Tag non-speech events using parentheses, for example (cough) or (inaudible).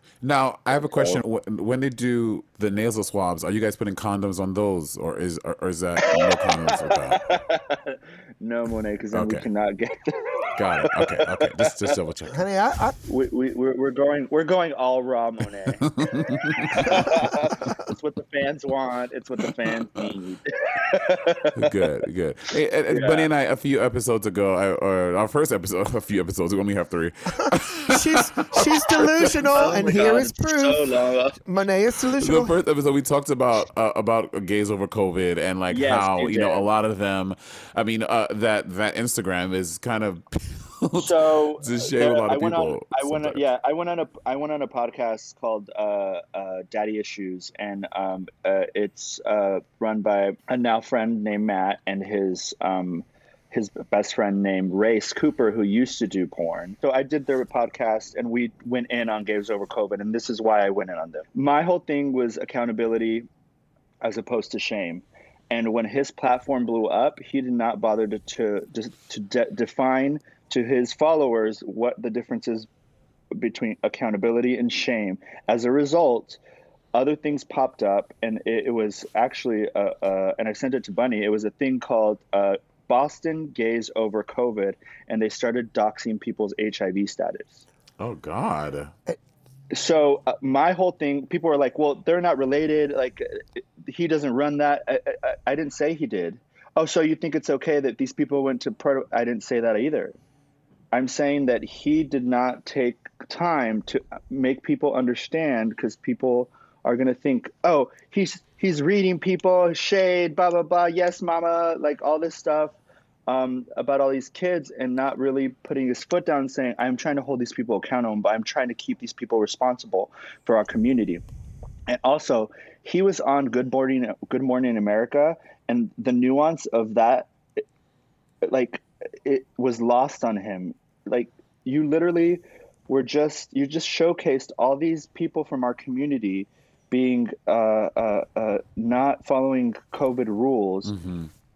Now I have a question. Wh- When they do the nasal swabs, are you guys putting condoms on those, or is or, or is that no condoms with that? (laughs) no, Monet, because then we cannot get. (laughs) Got it. Okay. Okay. Just just double check. Honey, I, I, we, we we're, we're going we're going all raw Monet. (laughs) it's what the fans want. It's what the fans need. good, good. Hey, and- and Bunny and I, a few episodes ago, I, or our first episode, (laughs) a few episodes, ago, we only have three. (laughs) she's she's delusional, Oh and my here God, is proof. So. Monet is delusional. The first episode, we talked about uh, about gays over COVID and like Yes, how we you know a lot of them. I mean, uh, that that Instagram is kind of (laughs) so to shame there- a lot I of went on. I went on, yeah, I went on a I went on a podcast called uh, uh, Daddy Issues, and um, uh, it's uh, run by a now friend named Matt and his um, his best friend named Race Cooper, who used to do porn. So I did their podcast, and we went in on Gays Over COVID, and this is why I went in on them. My whole thing was accountability, as opposed to shame. And when his platform blew up, he did not bother to to to, to de- define to his followers what the difference is between accountability and shame. As a result, other things popped up, and it, it was actually, uh, uh, and I sent it to Bunny. It was a thing called uh, Boston Gays Over COVID, and they started doxing people's HIV status. Oh God. So uh, my whole thing, people were like, "Well, they're not related. Like, uh, he doesn't run that." I, I, I didn't say he did. Oh, so you think it's okay that these people went to Puerto? I didn't say that either. I'm saying that he did not take time to make people understand because people are going to think, "Oh, he's he's reading people shade, blah blah blah. Yes, mama, like all this stuff." um, about all these kids and not really putting his foot down saying, I'm trying to hold these people accountable, but I'm trying to keep these people responsible for our community. And also, he was on Good Morning, Good Morning America, and the nuance of that, like, it was lost on him. Like, you literally were just, you just showcased all these people from our community being uh, uh, uh, not following COVID rules. hmm